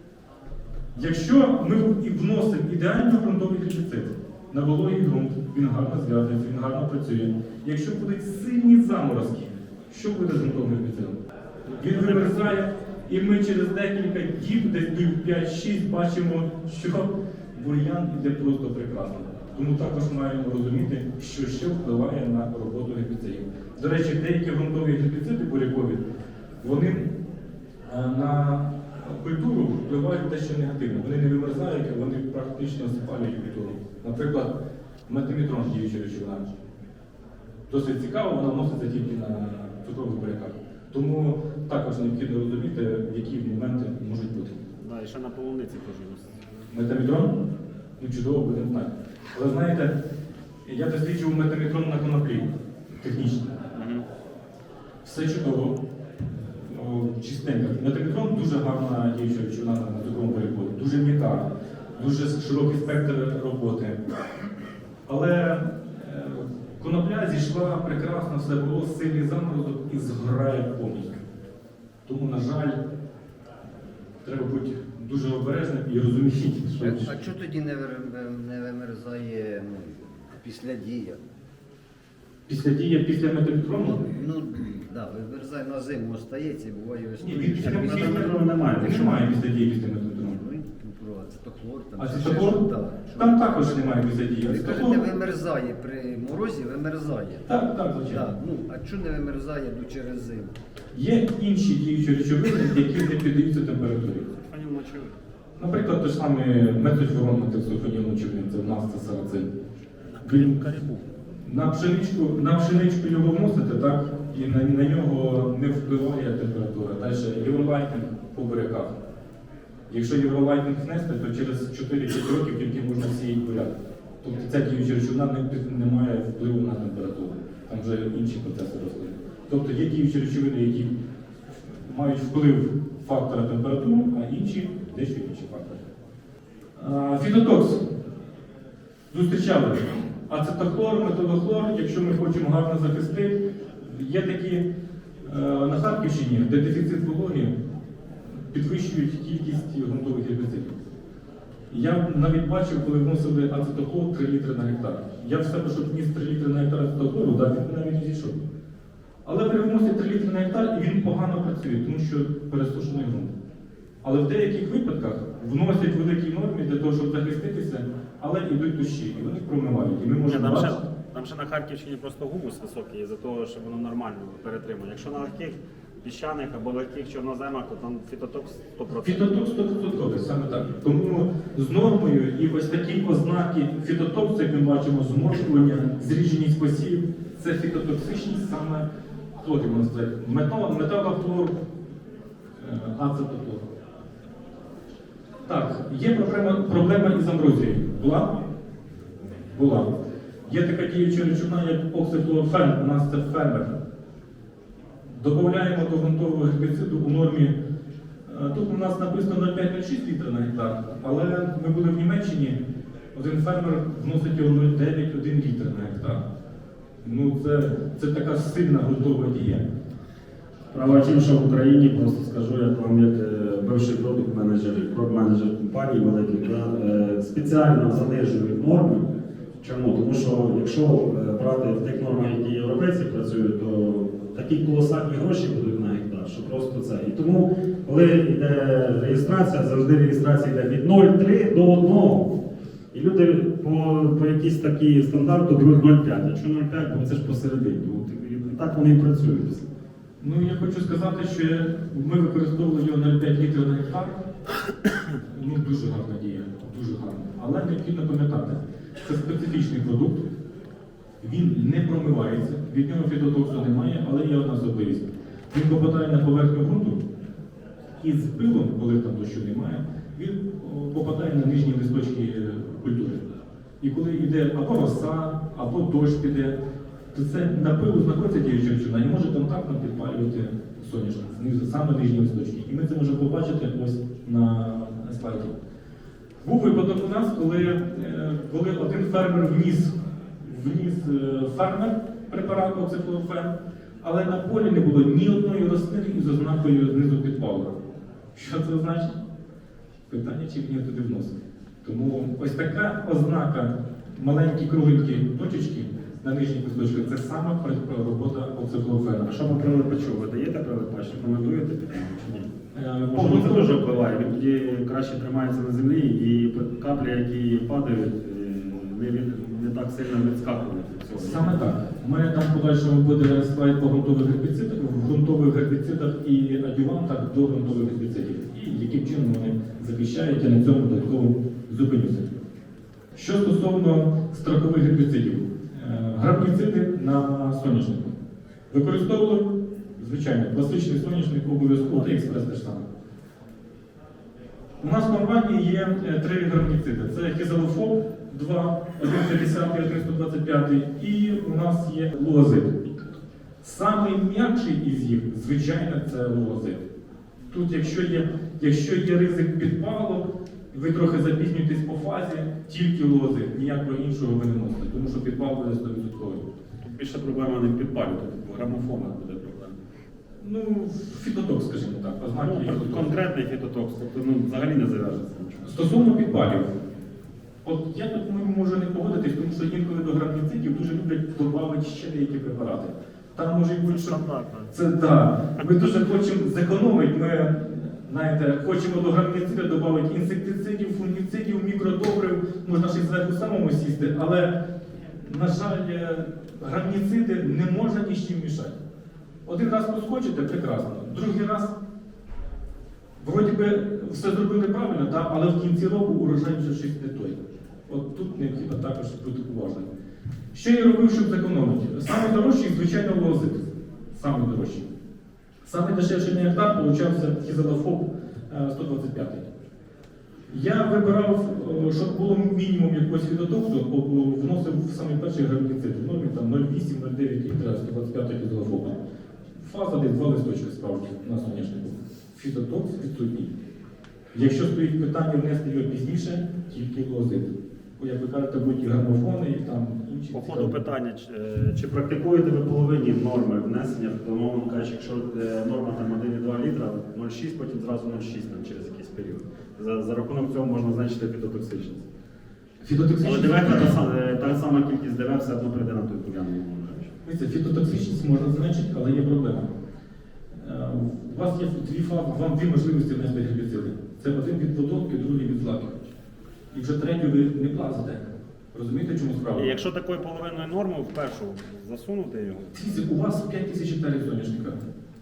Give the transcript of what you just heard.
Якщо ми вносимо ідеально ґрунтовий гербіцид на вологий ґрунт, він гарно зв'язується, він гарно працює. Якщо будуть сильні заморозки, що буде з ґрунтовим гербіцидом? Він вимерзає, і ми через декілька діб, десь днів 5-6, бачимо, що бур'ян іде просто прекрасно. Тому також маємо розуміти, що ще впливає на роботу гербіцидів. До речі, деякі ґрунтові гербіциди бурякові, вони е, на культуру впливають дещо негативно. Вони не вимерзають, вони практично спалюють культуру. Наприклад, метамітрон діюча речовина. Досить цікаво, вона вноситься тільки на цукрових буряках. Тому також необхідно розуміти, які моменти можуть бути. Да, і ще на полуниці теж у. Метамітрон? Ну чудово будемо знати. Але знаєте, я досліджував метамітрон на коноплі технічно. Все чудово, О, чистенько. Метамітрон дуже гарна діюча речовина на цукровому переході, дуже м'яка, дуже широкий спектр роботи. Але е, конопля зійшла прекрасно, все було сильний заморозок і згорає повністю. Тому, на жаль, треба бути дуже обережним і розуміти, що А чого тоді не, вимерзає ну, після дія? після дії, після метамітрону Ну, да, вимерзає на зиму остається буває ось Ні, після надо- немає. Немає після дії після метрону. Ацетохлор, там А ще цитохлор? щось, да, що- Там також немає. Ви Цитохлор- кажете, вимерзає при морозі, вимерзає. Так, так, звичайно. Да, ну, а чого не вимерзає ну, через зиму? Є інші діючі речовини, які не піддаються температурі. Наприклад, той ж самий мецельфурон тексофонілу човін, це в нас це сарацин. Він на пшеничку, на пшеничку його вносите, так, і на, на нього не впливає температура. Далі євролайтинг по буряках. Якщо євролайтинг внести, то через 4-5 років тільки можна сіяти буряк. Тобто ця діюча речовина не, не має впливу на температуру. Там вже інші процеси росли. Тобто є діючі речовини, які мають вплив фактора температури, а інші дещо інші фактори. Фітотокс. Зустрічали. Ацетохлор, методохлор, якщо ми хочемо гарно захистити, є такі е, на Харківщині, де дефіцит вологи підвищують кількість ґрунтових гербіцидів. Я навіть бачив, коли вносили ацетохлор 3 літри на гектар. Я в себе, щоб вніс 3 літри на гектар ацетохлору, да, він навіть зійшов. Але при вносі 3 літри на гектар і він погано працює, тому що пересушений ґрунт. Але в деяких випадках вносять великі норми для того, щоб захиститися, але йдуть дощі, і вони промивають. І ми можемо бачити. там ще на Харківщині просто гумус високий, із-за того, що воно нормально перетримує. Якщо на легких піщаних або легких чорноземах, то там фітотокс 100%. Фітотокс 100% саме так. Тому з нормою і ось такі ознаки фітотоксу, як ми бачимо, зморшування, зріженість посів, це фітотоксичність саме хлорів, можна сказати. Метал, металохлор, е, ацетохлор. Так, є проблема, проблема із амброзією. Була? Була. Є така діюча речовина, як оксифлорофен, у нас це фермер. Додаємо до ґрунтового гербіциду у нормі. е, Тут у нас написано 0,5-0,6 літра на гектар, але ми були в Німеччині, один фермер вносить його 0,9-1 літр на гектар. Ну, це, це така сильна ґрунтова дія. Справа в тім, що в Україні просто скажу, як вам як е, бивший продукт менеджер, продакт-менеджер компанії великих, е, спеціально занижують норми. Чому? Тому що якщо брати в тих нормах, які європейці працюють, то такі колосальні гроші будуть на гектар, що просто це. І тому, коли йде реєстрація, завжди реєстрація йде від 0,3 до 1. І люди по, по якійсь такій стандарту беруть 0,5. Якщо 0,5, то це ж посередині. Так вони і працюють. Ну, я хочу сказати, що ми використовували його 0,5 літрів на гектар. Ну, дуже гарна дія, дуже гарна. Але необхідно пам'ятати, це специфічний продукт, він не промивається, від нього фітотоксу немає, але є одна особливість. Він попадає на поверхню ґрунту і з пилом, коли там дощу немає, він попадає на нижні листочки культури. І коли йде або роса, або дощ піде, то це на пилу знаходиться діюча речовина і може контактно підпалювати соняшник, знизу, саме нижні листочки. І ми це можемо побачити ось на слайді. Був випадок у нас, коли, е, коли один фермер вніс, вніс е, фермер препарат оцифлофен, але на полі не було ні одної рослини із ознакою знизу підпалу. Що це значить? Питання, чи він туди вносить. Тому ось така ознака маленькі кругленькі точечки на нижніх листочках це саме робота оцифлофена. А що по прилипачу? Ви даєте прилипач? Рекомендуєте ні? Е, Може, це дуже впливає. Він тоді краще тримається на землі і каплі, які падають, е, не, від, не так сильно відскакують від цього. Саме так. Мене там в подальшому буде слайд по ґрунтових гербіцидах, ґрунтових гербіцидах і адювантах до ґрунтових гербіцидів. І яким чином вони захищають, я на цьому додатково зупинюся. Що стосовно строкових гербіцидів, Е, гербіциди на соняшнику. Використовували, звичайно, класичний соняшник обов'язково та експрес теж саме. У нас в компанії є е, три гербіциди. Це хізалофоб 2, 150, 125 і у нас є луазид. Самий м'якший із їх, звичайно, це луазид. Тут, якщо є, якщо є ризик підпалу, ви трохи запізнюєтесь по фазі, тільки луазид, ніякого іншого ви не носите, тому що підпал буде 100%. Тут більше проблема не в підпалі, тут в грамофонах буде проблема. Ну, фітоток, скажімо так, ознаки Ну, фітотоксу. конкретний фітотокс, тобто ну, взагалі не зав'яжеться нічого. Стосовно підпалів, от я тут можу не погодитись, тому що інколи до гербіцидів дуже люблять додати ще деякі препарати. Там може бути, що це так. Ми дуже хочемо зекономити. Ми знаєте, хочемо до гербіцида додати інсектицидів, фунгіцидів, мікродобрив, можна ще зверху самому сісти, але, на жаль, е, не можна ні з чим мішати. Один раз проскочите, прекрасно. Другий раз Вроді би все зробили правильно, так, але в кінці року урожай вже щось не той. От тут необхідно також бути уважним. Що я робив, щоб зекономити? Саме дорожчий, звичайно, лозит. Саме дорожчий. Саме дешевший на гектар получався хізелофоб е, 125. Я вибирав, е, щоб було мінімум якогось о, вносив в самий перший гербіцид. В нормі 0,8-0,9 літра 125 хізелофоба. Фаза десь два листочки справді на соняшнику. Фітотокс відсутній. Якщо стоїть питання внести його пізніше, тільки лозит. Бо, як ви кажете, будуть і грамофони, і там інші. По ходу питання, чи, е, чи практикуєте ви половинні норми внесення, то мовно кажучи, якщо е, норма там 1,2 літра, 0,6, потім зразу 0,6 там, через якийсь період. За, за рахунок цього можна значити фітотоксичність. Але Фітотоксичність. ДВ та, е, та сама кількість ДВ все одно прийде на той. Дивіться, фітотоксичність можна зменшити, але є проблема. У вас є дві фази, вам дві можливості внести гербіциди. Це один від водонки, другий. І вже третю ви не плазите. Розумієте, чому справа? І якщо такою половиною норми в першу засунути його, Дивіться, у вас 5 тисяч гектарів соняшника.